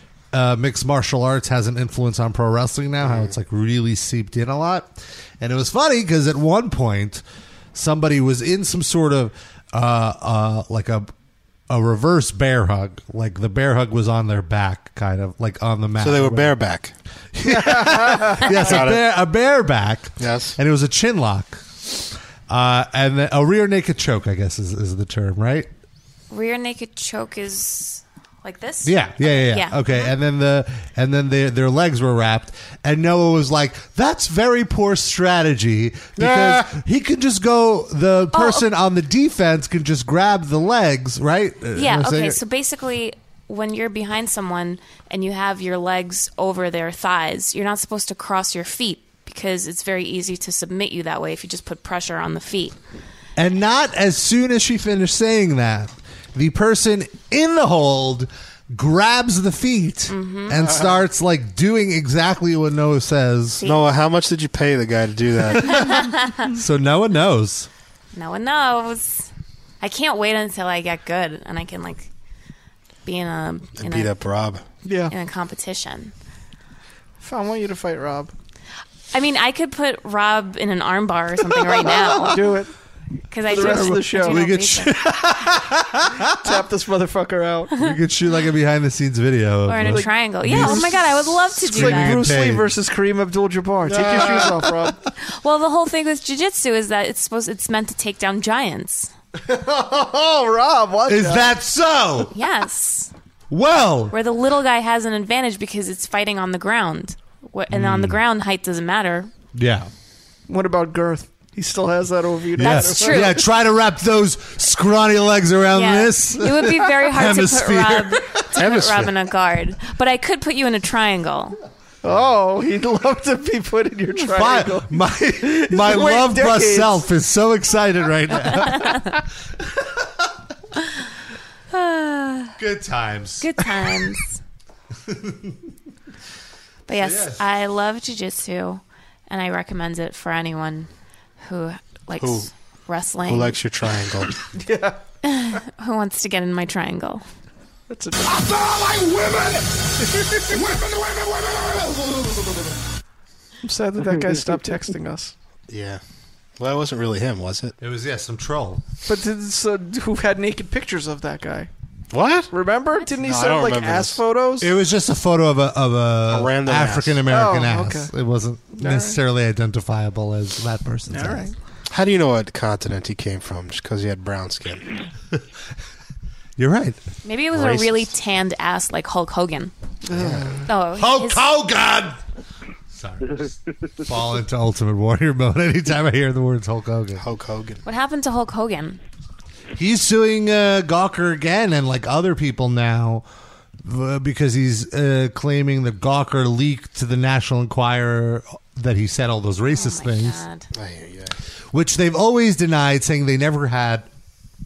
uh, mixed martial arts has an influence on pro wrestling now, Mm. how it's like really seeped in a lot. And it was funny because at one point, somebody was in some sort of uh, uh, like a a reverse bear hug, like the bear hug was on their back, kind of like on the mat. So they were bareback bareback. yes, a Got it. bear, a bareback. Yes. and it was a chin lock, uh, and the, a rear naked choke. I guess is, is the term, right? Rear naked choke is like this. Yeah, yeah, yeah. yeah. Yeah. Uh-huh. Okay, and then the and then their their legs were wrapped, and Noah was like, "That's very poor strategy because Ah. he can just go. The Oh, person on the defense can just grab the legs, right? Uh, Yeah. am I saying Okay. it- So basically, when you're behind someone and you have your legs over their thighs, you're not supposed to cross your feet because it's very easy to submit you that way if you just put pressure on the feet. And not as soon as she finished saying that, the person in the hold grabs the feet Mm-hmm. and starts like doing exactly what Noah says. Noah, how much did you pay the guy to do so Noah knows. No one knows. I can't wait until I get good and I can like be in a in Beat a, up Rob. Yeah. in a competition. I want you to fight Rob. I mean, I could put Rob in an armbar or something right now. Do it. Because I For the do- rest of I the do show. know We could basic. Tap this motherfucker out. You could shoot like a behind the scenes video. of Or in a us. triangle. Yeah, oh my God, I would love to It's do like that. Bruce Lee Pain. versus Kareem Abdul-Jabbar. Take your shoes off, Rob. Well, the whole thing with jujitsu is that it's supposed it's meant to take down giants. oh, Rob, what? Is that so? Yes, Well, where the little guy has an advantage because it's fighting on the ground, Wh- and on the Hmm. ground height doesn't matter. yeah. What about girth? He still has that over you. no That's yeah. true. Yeah, try to wrap those scrawny legs around Yeah. this. It would be very hard to put hemisphere. Rob to put Hemisphere. Rob in a guard, but I could put you in a triangle. Oh, he'd love to be put in your triangle. My, my Wait love bus decades. self is so excited right now. Ah, Good times. Good times. but yes, yes. I love jujitsu, and I recommend it for anyone who likes Who? wrestling. Who likes your triangle? yeah. who wants to get in my triangle? That's I'm sad that that guy stopped texting us. yeah. Well, that wasn't really him, was it? It was yeah, some troll. But this, uh, who had naked pictures of that guy? What? Remember? Didn't he No, I send don't like remember ass this. photos? It was just a photo of a of a, A random ass. African American Oh, ass. It wasn't right. necessarily identifiable as that person's All ass. right. How do you know what continent he came from? Just because he had brown skin? You're right. Maybe it was Racist. a really tanned ass like Hulk Hogan. Oh, his- Hogan. Sorry, just fall into Ultimate Warrior mode anytime I hear the words Hulk Hogan. Hulk Hogan. What happened to Hulk Hogan? He's suing uh, Gawker again and like other people now uh, because he's uh, claiming that Gawker leaked to the National Enquirer that he said all those racist things, which they've always denied, saying they never had